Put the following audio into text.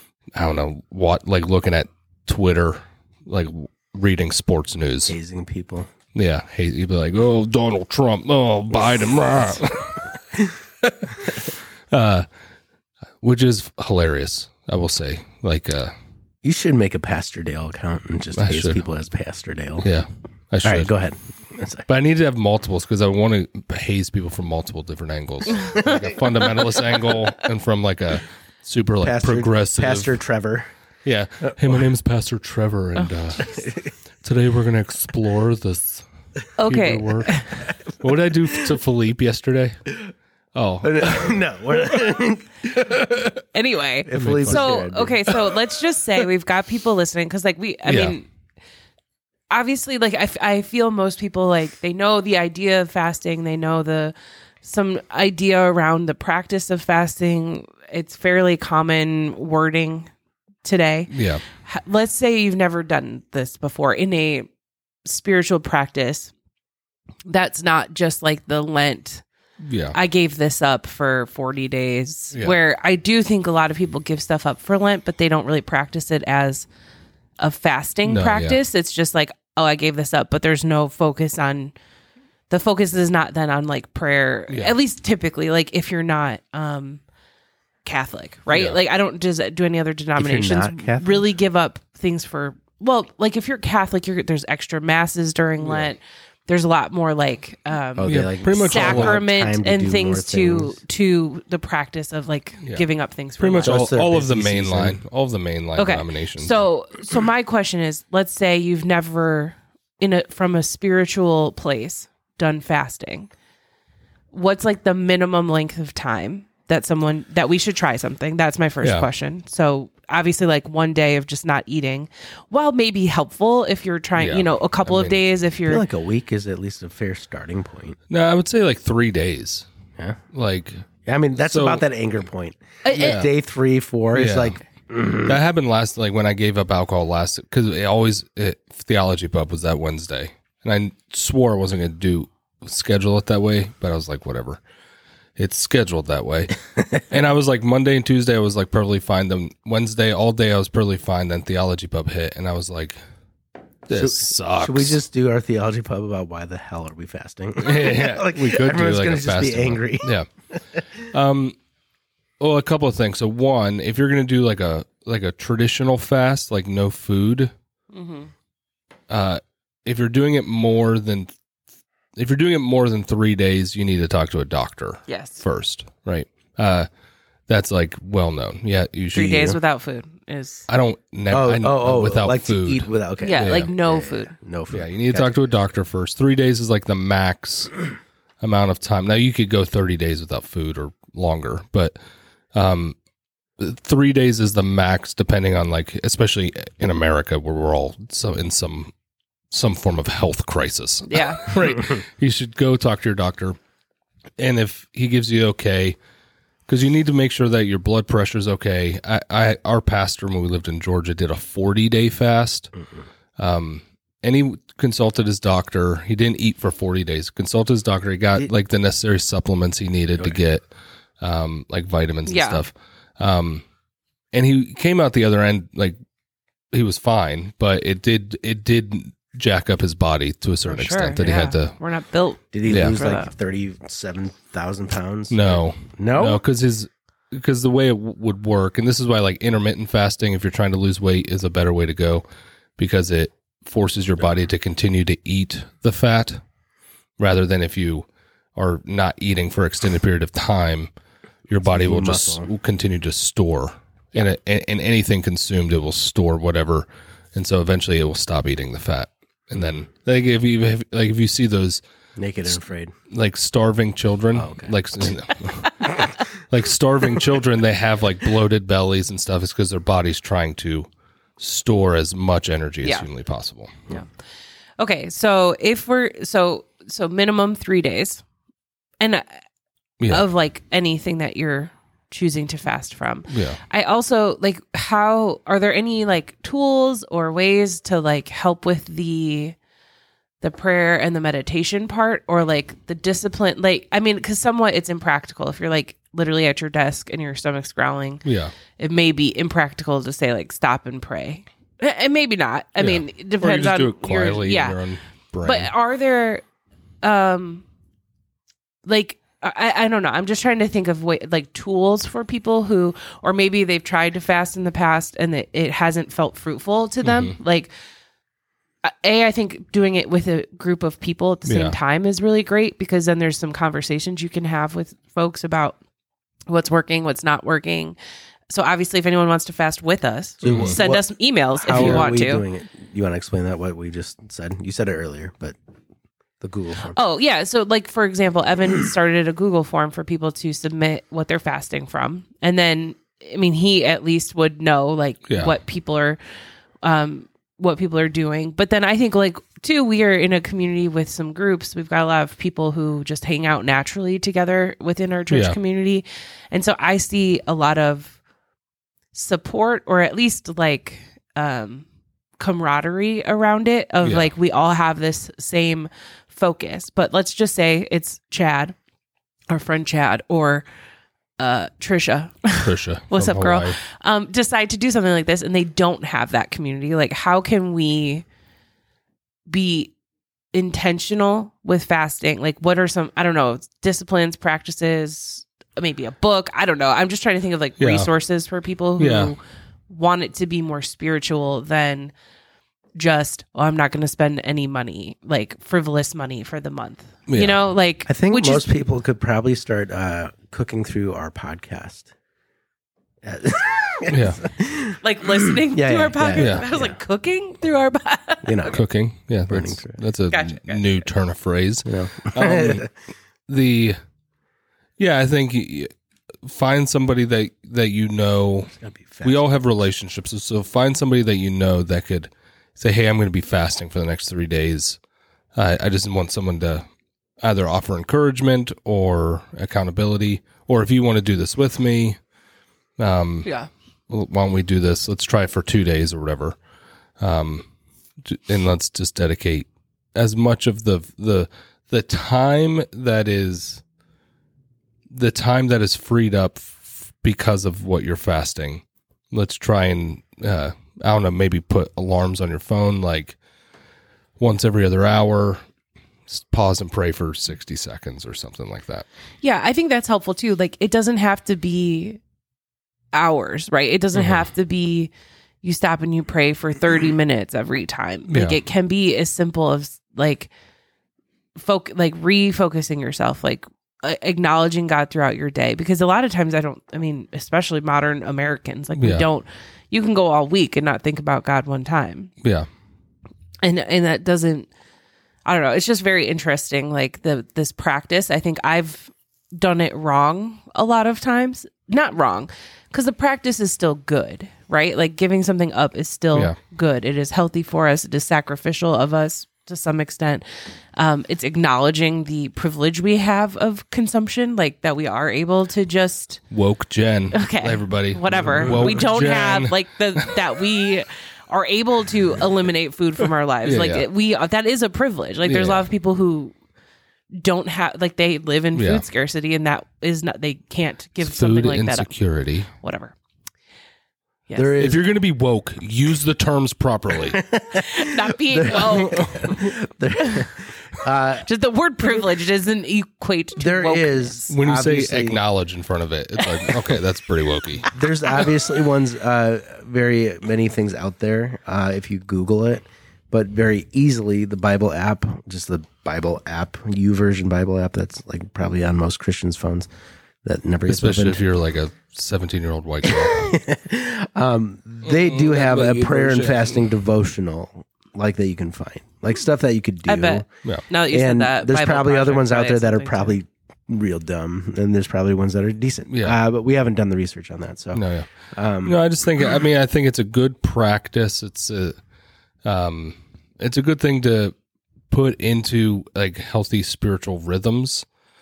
"I don't know what," like looking at Twitter, like w- reading sports news. Hazing people. Yeah, hey, you'd be like, "Oh, Donald Trump, oh, Biden," rah." uh, which is hilarious. I will say, like, uh, You should make a Pastor Dale account and just I use should. people as Pastor Dale. yeah, I should. All right, go ahead. That's- But I need to have multiples because I want to haze people from multiple different angles, like a fundamentalist angle and from like a super like Pastor, progressive. Pastor Oh. Trevor. Yeah. Hey, my name is Pastor Trevor, and uh, today we're gonna explore this Okay. Hebrew word. What did I do to Philippe yesterday? Oh, no, we're Anyway. if Lee was here, so I'd be- okay so let's just say we've got people listening because like we i Yeah. mean obviously like I, f- I feel most people like they know the idea of fasting they know the some idea around the practice of fasting it's fairly common wording today yeah, H- let's say you've never done this before in a spiritual practice that's not just like the lent yeah. I gave this up for 40 days. Yeah. Where I do think a lot of people give stuff up for Lent, but they don't really practice it as a fasting No, yeah. practice. It's just like, oh, I gave this up, but there's no focus on the focus is not then on like prayer, Yeah. at least typically, like if you're not um Catholic, right? Yeah. Like I don't does do any other denominations not Catholic? really give up things for well, like if you're Catholic, you're there's extra masses during Lent. There's a lot more like um Oh, they Yeah, like pretty much all of- sacrament time to and do things, more to things. to the practice of like Yeah. giving up things for Pretty much love. all, What's their all of the busy main season? line, all of the main line okay denominations. so so my question is let's say you've never in a from a spiritual place done fasting what's like the minimum length of time that someone that we should try something that's my first Yeah. question so obviously like one day of just not eating while maybe helpful if you're trying Yeah. you know a couple of days if I you're feel like a week is at least a fair starting point. no, I would say like three days. Yeah. Like I mean, that's So- about that anger point. Uh, uh, Day three, four is Yeah. like That happened last, like when I gave up alcohol last, because it always it, theology pub was that Wednesday, and I swore I wasn't going to do schedule it that way, but I was like, whatever, it's scheduled that way, and I was like Monday and Tuesday I was like perfectly fine. Then Wednesday all day I was perfectly fine. Then theology pub hit, and I was like, this sucks. Should we just do our theology pub about why the hell are we fasting? Yeah, like we could do everyone's like gonna a just fast be one. angry. Yeah. Um. Well, a couple of things. So one, if you're going to do like a like a traditional fast, like no food. mhm. uh, if you're doing it more than if you're doing it more than three days, you need to talk to a doctor yes first, right? Uh, that's like well known. Yeah, you should. three days without food is I don't. Ne- Oh, I, oh, oh, without like food. to eat without. Okay, yeah, Yeah. like no Yeah, food. no food. yeah, you need to talk to a doctor first. Three days is like the max amount of time. Now you could go thirty days without food or longer, but um, three days is the max, depending on like, especially in America where we're all so in some some form of health crisis. Yeah. right. You should go talk to your doctor. And if he gives you okay, because you need to make sure that your blood pressure is okay. I, I our pastor when we lived in Georgia did a forty day fast, um, and he consulted his doctor. He didn't eat for forty days. Consulted his doctor. He got Did- like the necessary supplements he needed to Okay. get, um, like vitamins and Yeah. stuff. Um, and he came out the other end like he was fine, but it did it did jack up his body to a certain Oh, Sure, extent that he had yeah. to We're not built. Did he Yeah. lose For like that. thirty-seven thousand pounds? no no. No, because his because the way it w- would work, and this is why like intermittent fasting, if you're trying to lose weight, is a better way to go because it forces your body to continue to eat the fat rather than if you are not eating for extended period of time, your body will just muscle. will continue to store. And, it, and and anything consumed, it will store whatever, and so eventually it will stop eating the fat. And then, like if you if, like if you see those Naked and afraid. like starving children, Oh, like like starving children, they have like bloated bellies and stuff. It's because their body's trying to store as much energy as Yeah. humanly possible. Okay, so if we're so so minimum three days, and uh, Yeah. of like anything that you're choosing to fast from. Yeah. I also like how are there any like tools or ways to like help with the the prayer and the meditation part or like the discipline like I mean cuz somewhat it's impractical if you're like literally at your desk and your stomach's growling Yeah. it may be impractical to say like stop and pray and maybe not I mean it Or you depends just on do it quietly your, yeah in your own brain. but are there, um, like I, I don't know. I'm just trying to think of what like tools for people who, or maybe they've tried to fast in the past and it, it hasn't felt fruitful to them. Like, uh, a I think doing it with a group of people at the same Yeah. time is really great because then there's some conversations you can have with folks about what's working, what's not working. So obviously, if anyone wants to fast with us, So send what- us emails How if you are want we to. doing it? You want to explain that? What we just said? You said it earlier, but the Google form. Oh, yeah. So, like, for example, Evan started a Google form for people to submit what they're fasting from. And then, I mean, he at least would know, like, Yeah. what people are, um, what people are doing. But then I think, like, too, we are in a community with some groups. We've got a lot of people who just hang out naturally together within our church Yeah. community. And so I see a lot of support or at least, like, um, camaraderie around it of Yeah. like we all have this same focus but let's just say it's chad our friend chad or uh trisha Trisha, What's from up, girl? Hawaii. um decide to do something like this and they don't have that community like how can we be intentional with fasting like what are some i don't know disciplines practices maybe a book i don't know i'm just trying to think of like Yeah. resources for people who Yeah. want it to be more spiritual than just oh i'm not going to spend any money like frivolous money for the month Yeah. you know like I think which most is, people could probably start uh, cooking through our podcast. Uh, Yeah. like listening Yeah, to yeah, our podcast yeah, i yeah. was like cooking through our podcast you know, Cooking. Yeah. Burning That's, through it. that's a Gotcha, gotcha, new turn of phrase. you know. Um, the yeah, I think y- y- find somebody that that you know Gotta be fast. we all have relationships. So- So find somebody that you know that could say, Hey, I'm going to be fasting for the next three days. I I just want someone to either offer encouragement or accountability, or if you want to do this with me, um, yeah why don't we do this? Let's try it for two days or whatever. Um, t- and let's just dedicate as much of the, the, the time that is the time that is freed up f- because of what you're fasting. Let's try and, uh, I don't know, maybe put alarms on your phone, like once every other hour, s- pause and pray for 60 seconds or something like that. Yeah, I think that's helpful too. Like it doesn't have to be hours, right? It Mm-hmm. doesn't have to be you stop and you pray for 30 minutes every time. Like Yeah. it can be as simple as like folk like refocusing yourself, like a- acknowledging God throughout your day because a lot of times I don't I mean, especially modern Americans, like we Yeah. don't you can go all week and not think about God one time Yeah. and and that doesn't i don't know it's just very interesting like the this practice i think i've done it wrong a lot of times not wrong because the practice is still good right? Like giving something up is still Yeah. good. It is healthy for us. It is sacrificial of us to some extent. Um, it's acknowledging the privilege we have of consumption, like that we are able to just Woke Jen. okay, Everybody. whatever. Woke we don't Jen. have like the that we are able to eliminate food from our lives. Yeah, like yeah. it- we that is a privilege. Like there's a lot of people who don't have like they live in food Yeah. scarcity and that is not they can't give something food like that up. insecurity. Whatever. Yes. There If is you're going to be woke, use the terms properly. not being woke. there, uh, Just the word privilege doesn't equate to there wokeness. is When you say obviously- acknowledge in front of it, it's like, okay, that's pretty wokey. there's obviously ones uh, very many things out there uh, if you google it but very easily the bible app just the bible app u version bible app that's like probably on most christians phones that never gets Especially opened if you're like a 17 year old white girl. they Mm, do have a you prayer and version. fasting devotional like that you can find like stuff that you could do I bet. Yeah. Now that you and said that, there's Bible probably other Project ones out there has that are something to- probably real dumb and there's probably ones that are decent Yeah. uh, but we haven't done the research on that so um, No, yeah. no, I just think, I mean, I think it's a good practice. It's a, um, it's a good thing to put into like healthy spiritual rhythms.